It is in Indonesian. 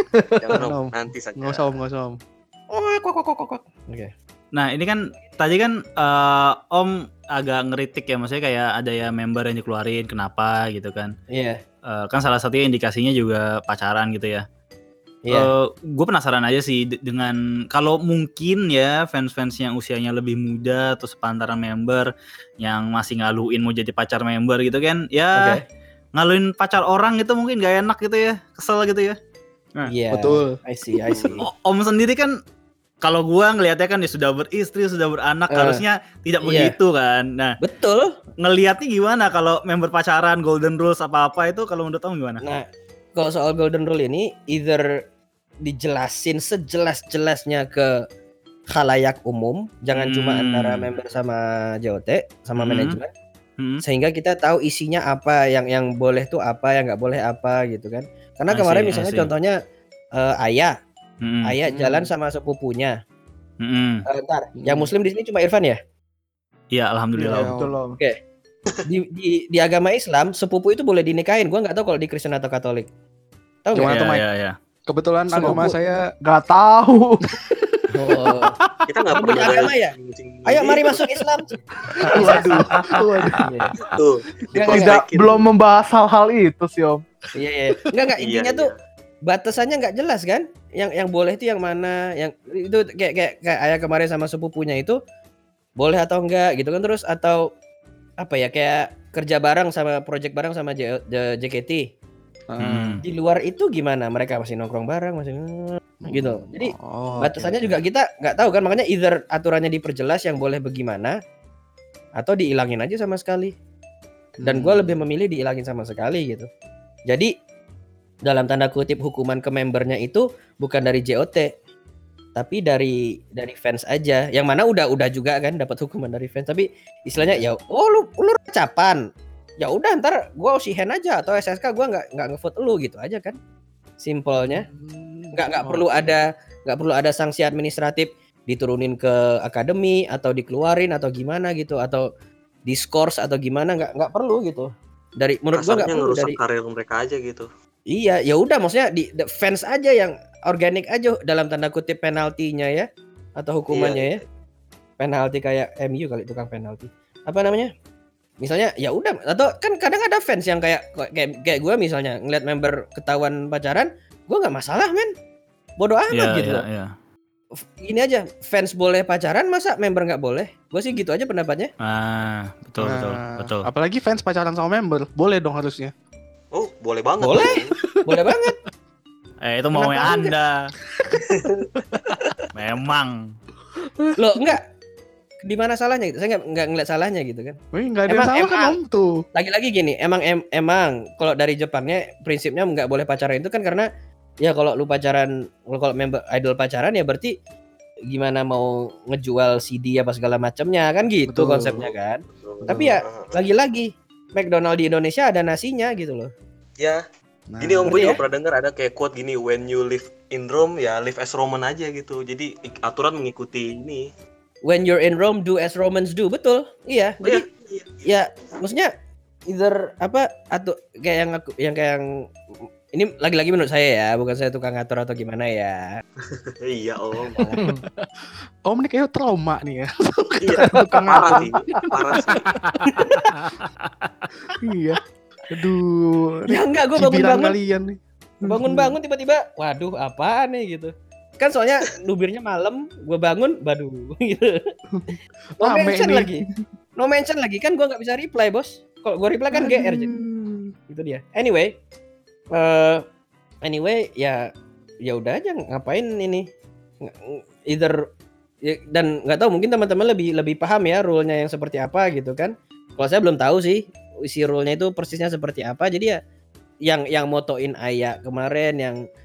Jangan Om. nanti saja. Nggak usah Om, nggak usah Om. Oh, kok kok kok kok, kok. Oke. Nah ini kan tadi kan eh, Om agak ngeritik ya, maksudnya kayak ada ya member yang dikeluarin, kenapa gitu kan? Iya. eh, kan salah satunya indikasinya juga pacaran gitu ya. Iya. gue penasaran aja sih de- dengan kalau mungkin ya fans-fans yang usianya lebih muda atau sepantaran member yang masih ngaluin mau jadi pacar member gitu kan ya Oke. Ngaluin pacar orang itu mungkin gak enak gitu ya kesel gitu ya Iya. Betul. I see, I see. Om sendiri kan kalau gua ngelihatnya kan dia sudah beristri sudah beranak Eh, harusnya tidak iya. begitu kan nah Betul. ngelihatnya gimana kalau member pacaran golden rules apa apa itu kalau menurut om gimana Nah, kalau soal golden rule ini either dijelasin sejelas-jelasnya ke khalayak umum, jangan cuma Hmm. antara member sama JOT sama Hmm. manajemen, Hmm? sehingga kita tahu isinya apa, yang yang boleh tuh apa, yang nggak boleh apa gitu kan. Karena I kemarin misalnya see. contohnya eh, ayah, Hmm. ayah Hmm. jalan sama sepupunya. Hmm. Eh, ntar, yang muslim di sini cuma Irfan ya? Iya alhamdulillah Om. betul om. Di, di di agama Islam sepupu itu boleh dinikahin. Gua nggak tahu kalau di Kristen atau Katolik. Tahu nggak? Iya, Mike? iya, iya. Kebetulan Sepupu. agama saya Gak tahu. Oh. Kita nggak pernah agama ya? Ayo mari masuk Islam. Waduh. Waduh. Iya. tuh. Nggak, Tidak belum membahas hal-hal itu sih om. Iya, iya. Enggak enggak Iya, intinya iya. tuh batasannya nggak jelas kan? Yang yang boleh itu yang mana? Yang itu kayak kayak kayak ayah kemarin sama sepupunya itu boleh atau enggak gitu kan terus atau apa ya kayak kerja bareng sama project bareng sama J- J- JKT. Hmm. Di luar itu gimana? Mereka masih nongkrong bareng masih gitu. Jadi Oh, batasannya juga kita nggak tahu kan makanya either aturannya diperjelas yang boleh bagaimana atau dihilangin aja sama sekali dan Hmm. gue lebih memilih dihilangin sama sekali gitu jadi dalam tanda kutip hukuman ke membernya itu bukan dari JOT tapi dari dari fans aja yang mana udah udah juga kan dapat hukuman dari fans tapi istilahnya ya oh lu lu capan ya udah ntar gue usihen aja atau SSK gue nggak nggak ngevote lu gitu aja kan. Simpelnya. Nggak nggak perlu ada nggak perlu ada sanksi administratif diturunin ke akademi atau dikeluarin atau gimana gitu atau diskors atau gimana nggak nggak perlu gitu. Dari menurut gua nggak perlu dari karir mereka aja gitu. iya ya udah maksudnya di the fans aja yang organik aja dalam tanda kutip penaltinya ya atau hukumannya ya. Penalti kayak MU kali tukang penalti. Apa namanya misalnya ya udah atau kan kadang ada fans yang kayak kayak kayak gue misalnya ngeliat member ketahuan pacaran gue nggak masalah men bodoh amat Iya, gitu iya, loh iya. ini aja fans boleh pacaran masa member nggak boleh gue sih gitu aja pendapatnya Ah, betul, betul, Nah, betul. Apalagi fans pacaran sama member, boleh dong harusnya. Oh, boleh banget. Boleh. boleh banget Eh, itu maunya Anda. Memang. loh enggak di mana salahnya gitu saya nggak nggak ngeliat salahnya gitu kan Wih, nggak ada yang Emang- salah kan emang- om tuh. lagi-lagi gini emang em- emang kalau dari Jepangnya prinsipnya nggak boleh pacaran itu kan karena ya kalau lu pacaran kalau member idol pacaran ya berarti gimana mau ngejual CD apa segala macamnya kan gitu Betul. konsepnya kan tapi ya lagi-lagi McDonald di Indonesia ada nasinya gitu loh Ya, Nah, gini om gue juga ya? pernah dengar ada kayak quote gini, when you live in Rome ya live as Roman aja gitu. Jadi aturan mengikuti ini. When you're in Rome do as Romans do betul iya Oh, jadi iya, ya maksudnya either apa atau kayak yang aku yang kayak yang ini lagi-lagi menurut saya ya bukan saya tukang ngatur atau gimana ya iya om. Om ini kayak trauma nih ya. iya, Tukang parah ngatur. sih, parah sih. iya. Aduh. ya enggak gue bangun-bangun kalian nih. bangun-bangun tiba-tiba waduh apa nih gitu kan soalnya lubirnya malam gue bangun baduh gitu. No mention nih. lagi. No mention lagi kan gue nggak bisa reply bos. Kalau gue reply kan GR jadi. Itu dia. Anyway eh anyway ya ya udah aja ngapain ini? Either ya, dan nggak tahu mungkin teman-teman lebih lebih paham ya rule-nya yang seperti apa gitu kan. Kalau saya belum tahu sih isi rule-nya itu persisnya seperti apa. Jadi ya yang yang motoin Ayah kemarin yang